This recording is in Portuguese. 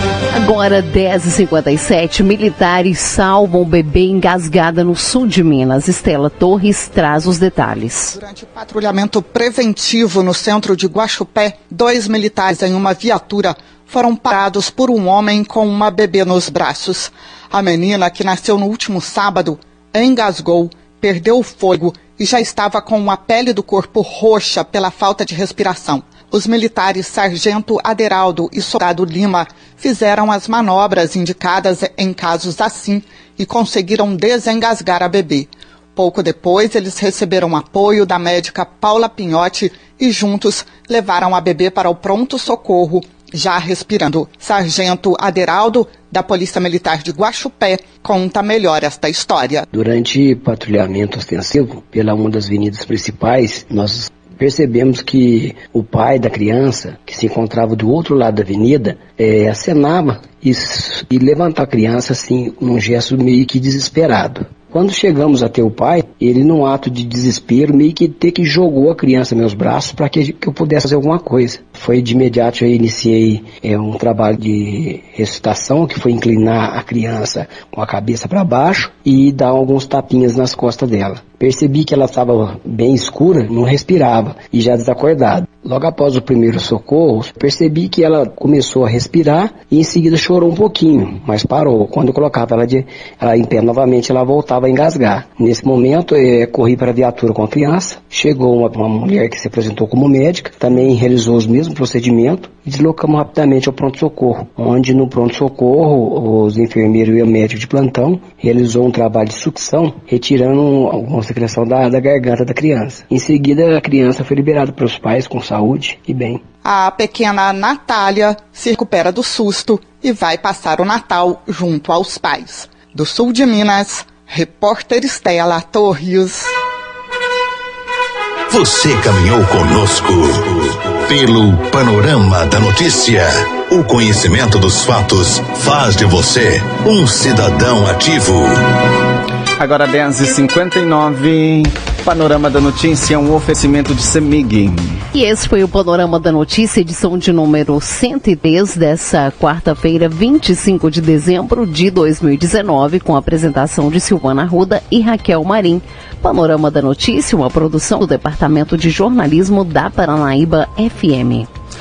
Agora, 10h57, militares salvam bebê engasgada no sul de Minas. Estela Torres traz os detalhes. Durante o patrulhamento preventivo no centro de Guaxupé, dois militares em uma viatura foram parados por um homem com uma bebê nos braços. A menina, que nasceu no último sábado, engasgou, perdeu o fôlego e já estava com a pele do corpo roxa pela falta de respiração. Os militares Sargento Aderaldo e Soldado Lima fizeram as manobras indicadas em casos assim e conseguiram desengasgar a bebê. Pouco depois, eles receberam apoio da médica Paula Pinhotti e juntos levaram a bebê para o pronto-socorro já respirando. Sargento Aderaldo, da Polícia Militar de Guaxupé, conta melhor esta história. Durante patrulhamento ostensivo pela uma das avenidas principais, nós percebemos que o pai da criança, que se encontrava do outro lado da avenida, é, acenava e, e levantava a criança assim, num gesto meio que desesperado. Quando chegamos até o pai, ele, num ato de desespero, meio que ter que jogou a criança nos meus braços para que, que, eu pudesse fazer alguma coisa. Foi de imediato eu iniciei é, um trabalho de ressuscitação, que foi inclinar a criança com a cabeça para baixo e dar alguns tapinhas nas costas dela. Percebi que ela estava bem escura, não respirava e já desacordada. Logo após o primeiro socorro, percebi que ela começou a respirar e em seguida chorou um pouquinho, mas parou. Quando eu colocava ela, de, ela em pé novamente, ela voltava a engasgar. Nesse momento, é, corri para a viatura com a criança. Chegou uma, uma mulher que se apresentou como médica, também realizou os mesmos procedimentos e deslocamos rapidamente ao pronto-socorro, onde no pronto-socorro os enfermeiros e o médico de plantão realizou um trabalho de sucção, retirando alguma secreção da, da garganta da criança. Em seguida, a criança foi liberada para os pais com saúde e bem. A pequena Natália se recupera do susto e vai passar o Natal junto aos pais. Do sul de Minas, repórter Estela Torres. Você caminhou conosco pelo panorama da notícia. O conhecimento dos fatos faz de você um cidadão ativo. Agora 10h59. Panorama da Notícia, um oferecimento de Semig. E esse foi o Panorama da Notícia, edição de número 110 dessa quarta-feira, 25 de dezembro de 2019, com a apresentação de Silvana Ruda e Raquel Marim. Panorama da Notícia, uma produção do Departamento de Jornalismo da Paranaíba FM.